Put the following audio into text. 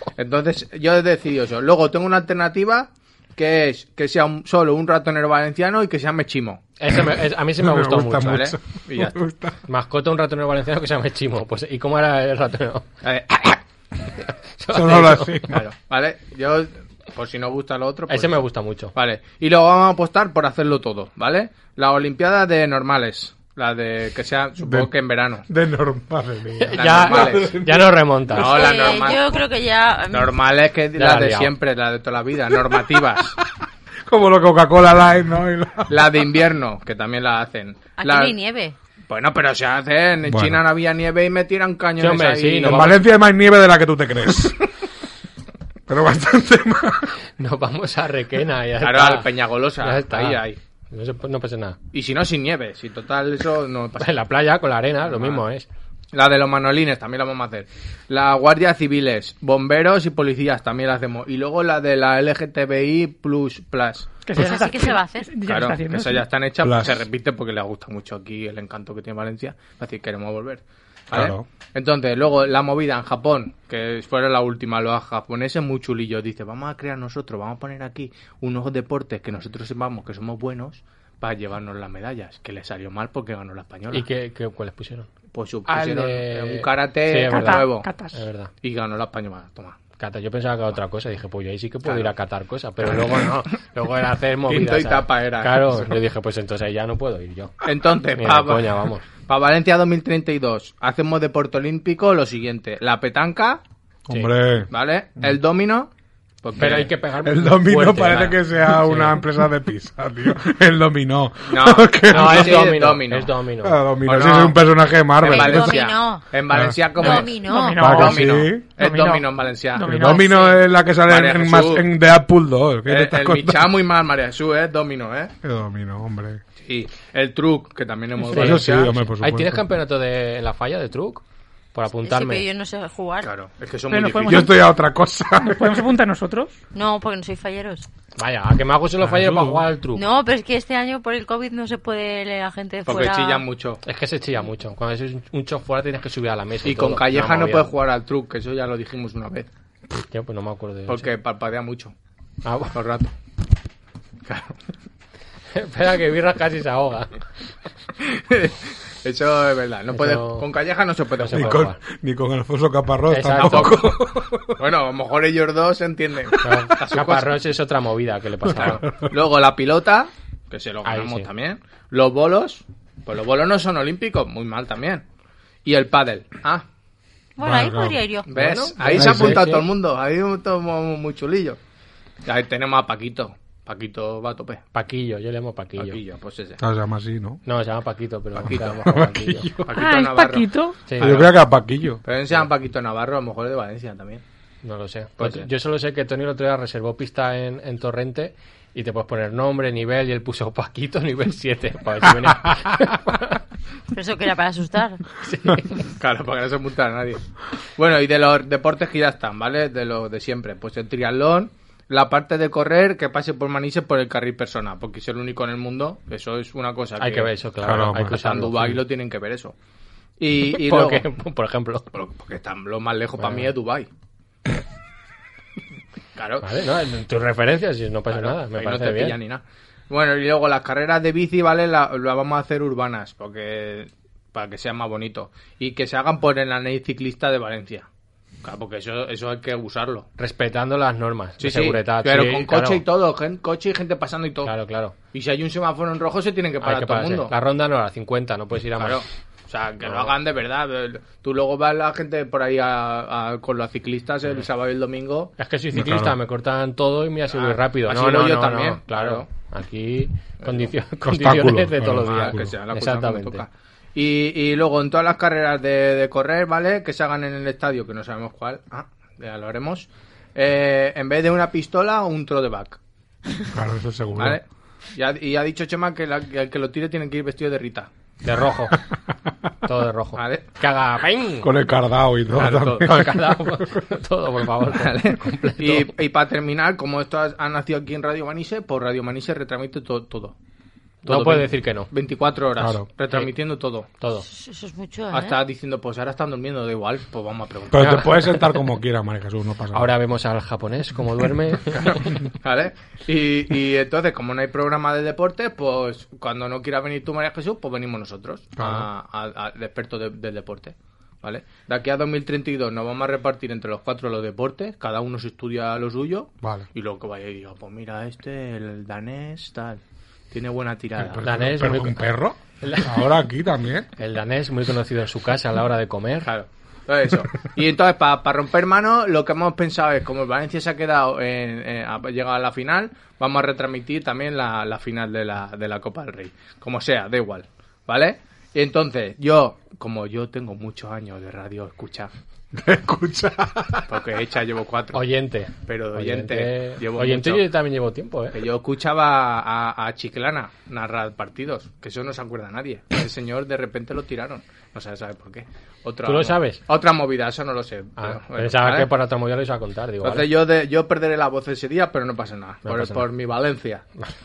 Entonces yo he decidido eso. Luego tengo una alternativa que es que sea un- solo un ratonero valenciano y que se llame Chimo. Ese me- es- a mí sí me, me gustó gusta mucho. ¿vale? mucho. Y ya está. Me gusta. Mascota un ratonero valenciano que se llama Chimo. Pues, ¿Y cómo era el ratonero? Eh, Solo habla así. ¿no? claro, ¿vale? Yo, por si no gusta lo otro... pues- Ese me gusta mucho. Vale, y luego vamos a apostar por hacerlo todo, ¿vale? La Olimpiada de normales, la de que sea, supongo De- que en verano. De normal, mía. Las Ya, normales. ya no remontas. No, la Eh, normal. Yo creo que ya... mm, Normales que Ya la la has de liado. siempre, la de toda la vida, normativas. Como lo Coca-Cola Light, ¿no? Y la- La de invierno, que también la hacen. Aquí La- no hay nieve. Bueno, pero se hacen. En Bueno. China no había nieve y me tiran cañones Sí, hombre, ahí. sí, En no vamos- Valencia hay más nieve de la que tú te crees. Pero bastante más. Nos vamos a Requena. Ya Claro, está. al Peñagolosa. Ya está. Ahí, ahí. No, se- no pasa nada. Pues Y si no, sin nieve. Si total, eso no pasa En la playa, con la arena, Ah, lo mismo es. La de los manolines también la vamos a hacer. La guardia civiles, bomberos y policías también la hacemos. Y luego la de la LGTBI plus plus. Que Pues así que se va a hacer. Ya se claro, está haciendo, esas sí. ya están hechas, Plus. se repite porque le gusta mucho aquí el encanto que tiene Valencia. Así que queremos volver. ¿vale? Claro. Entonces, luego la movida en Japón, que fuera la última, los japoneses muy chulillos. Dice, vamos a crear nosotros, vamos a poner aquí unos deportes que nosotros sepamos que somos buenos para llevarnos las medallas. Que le salió mal porque ganó la española. ¿Y qué, qué- cuáles pusieron? Pues Ah, supusieron el de- un karate Sí, es verdad. nuevo. Kata. Es verdad. Y ganó la española. Toma. Cata, yo pensaba que era otra cosa. Dije, pues yo ahí sí que puedo Claro. ir a catar cosas. Pero luego no. Luego era hacer movidas. Tinto y ¿sabes? tapa era. Claro, yo dije, pues entonces ahí ya no puedo ir yo. Entonces, Ni de para coña, vamos. Valencia 2032, hacemos deporte olímpico lo siguiente: la petanca, Hombre, ¿vale? El domino. porque- Pero hay que pegar el dominó fuerte, parece claro. que sea Sí. una empresa de pizza, tío. El dominó. No, Que- No, es Sí, dominó, domino. Es dominó. Ah, dominó. ¿O Sí, no? es un personaje de Marvel. En Vale. Valencia. dominó. En Valencia, como. Dominó. Dominó. ¿Para que Ah. Domino. sí? Es Dominó. domino en Valencia. El Dominó. dominó es la que sale María en, Jesús. más, en Deadpool 2. ¿Qué te Eh, El, estás el contando? Michá muy mal, María Jesús, es domino, ¿eh? El dominó, hombre. Sí. El truc, que también hemos Sí. Eso sí, Valencia. hombre, por Ahí supuesto. tienes campeonato de en la falla de truc. Por apuntarme. Sí, pero yo no sé jugar. Claro, es que son Pero muy nos podemos- Yo difíciles. estoy a otra cosa. Pues ¿Podemos apuntar nosotros? No, porque no soy falleros. Vaya, a que me hago solo fallos para jugar al truc. No, pero es que este año por el COVID no se puede leer a gente de Porque fuera. chillan mucho. Es que se chilla mucho. Cuando es un- un chof fuera tienes que subir a la mesa. Y con todo. Calleja Una no movida. puedes jugar al truc, que eso ya lo dijimos una vez. Yo pues no me acuerdo de eso. Porque parpadea mucho. Ah, bueno. Todo el rato. Claro. Espera, que Birra casi se ahoga. Eso es verdad. No Eso- puede, con Calleja no se puede No se Ni jugar. puede. con, ni con Alfonso Caparrós Exacto. tampoco. Bueno, a lo mejor ellos dos se entienden. A su cosa. Caparrós es otra movida que le pasaba. Luego la pilota, que se lo Ahí ganamos sí. también. Los bolos, pues los bolos no son olímpicos, muy mal también. Y el pádel. Ah, Bueno, ahí Vale, claro. podría ir yo. ¿ves? Bueno, ahí bueno, se ha sí, apuntado sí. todo el mundo. Ahí estamos muy chulillos. Ahí tenemos a Paquito. Paquito va a tope. Paquillo, yo le llamo Paquillo. Paquillo, pues ese. Ah, Se llama así, ¿no? No, se llama Paquito, pero Paquito. quedamos con Paquillo. Paquito Ah, es Navarro. Paquito. Sí, Yo creo que a Paquillo. Pero ese se llama Paquito Navarro, a lo mejor de Valencia también. no lo sé. Pues Pues sí. yo solo sé que Tony el otro día reservó pista en, en Torrente y te puedes poner nombre, nivel, y él puso Paquito, nivel 7. Para ver si viene. Pero eso que era para asustar. Claro, para que no se apuntara nadie. Bueno, y de los deportes que ya están, ¿vale? De los de siempre. Pues el triatlón, la parte de correr, que pase por Manises por el carril persona, porque es el único en el mundo. Eso es una cosa Hay que ver eso, claro. Claro, hay pues, que Está en usarlo. Dubái lo tienen que ver eso. Y, y luego- Porque, por ejemplo. Pero- Porque están lo más lejos para Bueno. mí es Dubai Claro. Vale, no, en tus referencias, si no pasa Claro, Pues nada, me ahí parece no te bien. pillan ni nada. Bueno, y luego las carreras de bici, ¿vale? La- Las vamos a hacer urbanas, porque para que sea más bonito. Y que se hagan por el anel ciclista de Valencia. Claro, porque eso, eso hay que usarlo. Respetando las normas de seguridad. pero sí, con coche claro. y todo, gen- coche y gente pasando y todo. Claro, claro. Y si hay un semáforo en rojo, se tienen que Hay parar que todo el pararse. mundo. La ronda no, la 50, no puedes ir a Claro. más. O sea, que No. lo hagan de verdad. Tú luego vas la gente por ahí a- a- con los ciclistas Mm. el sábado y el domingo. Es que soy No, ciclista, claro. me cortan todo y me así Ah, muy rápido. así no, no, voy yo no, también, Eh, no, claro. Aquí condicio- Obstáculo, condiciones de todos claro. los Ah, días. Obstáculo. que sea la cosa que me Exactamente. toca. Y, y luego en todas las carreras de, de correr, ¿vale? Que se hagan en el estadio, que no sabemos cuál, ah, ya lo haremos. Eh, en vez de una pistola, un throwback, Claro, eso es seguro. ¿vale? Y ha, y ha dicho Chema que, la- que el que lo tire tiene que ir vestido de Rita. De rojo. todo de rojo. Vale. Que haga ¡ping! Con el cardao y todo. Claro, también. todo. Con cada uno. todo, por favor. ¿vale? Y, y para terminar, como esto ha, ha nacido aquí en Radio Manise, por Radio Manise retramite to- todo. No Todo puede bien. decir que no. 24 horas, Claro. retransmitiendo todo. Todo. Eso eso es mucho, ¿eh? Hasta diciendo, pues ahora están durmiendo, da igual, pues vamos a preguntar. Pero te puedes sentar como quieras, María Jesús, no pasa nada. Ahora vemos al japonés cómo duerme. ¿Vale? Y, y entonces, como no hay programa de deporte, pues cuando no quiera venir tú, María Jesús, pues venimos nosotros, a- a- al experto de- del deporte. ¿Vale? De aquí a 2032 nos vamos a repartir entre los cuatro los deportes, cada uno se estudia lo suyo, Vale. y luego que vaya y diga, pues mira, este, el danés, tal, tiene buena tirada. Pero- Danés, pero muy- un perro. Ahora aquí también. El danés muy conocido en su casa a la hora de comer. Claro. Todo eso. Y entonces, para romper manos, lo que hemos pensado es, como el Valencia se ha quedado en, en- ha llegado a la final, vamos a retransmitir también la, la final de la, de la Copa del Rey. Como sea, da igual. ¿Vale? Y entonces, yo, como yo tengo muchos años de radio escucha, Escucha. porque hecha llevo cuatro. Oyente. Pero de oyente, llevo oyente mucho. yo también llevo tiempo, que ¿eh? yo escuchaba a, a Chiclana narrar partidos, que eso no se acuerda nadie. Ese señor de repente lo tiraron. No se sabe por qué. Otra, ¿Tú lo sabes? Otra movida, eso no lo sé. Ah, pero, bueno, pensaba ¿vale? que para otra movida lo iba a contar. Digo, Entonces vale. yo, de- yo perderé la voz ese día, pero no pasa nada. No por, pasa por nada. mi Valencia.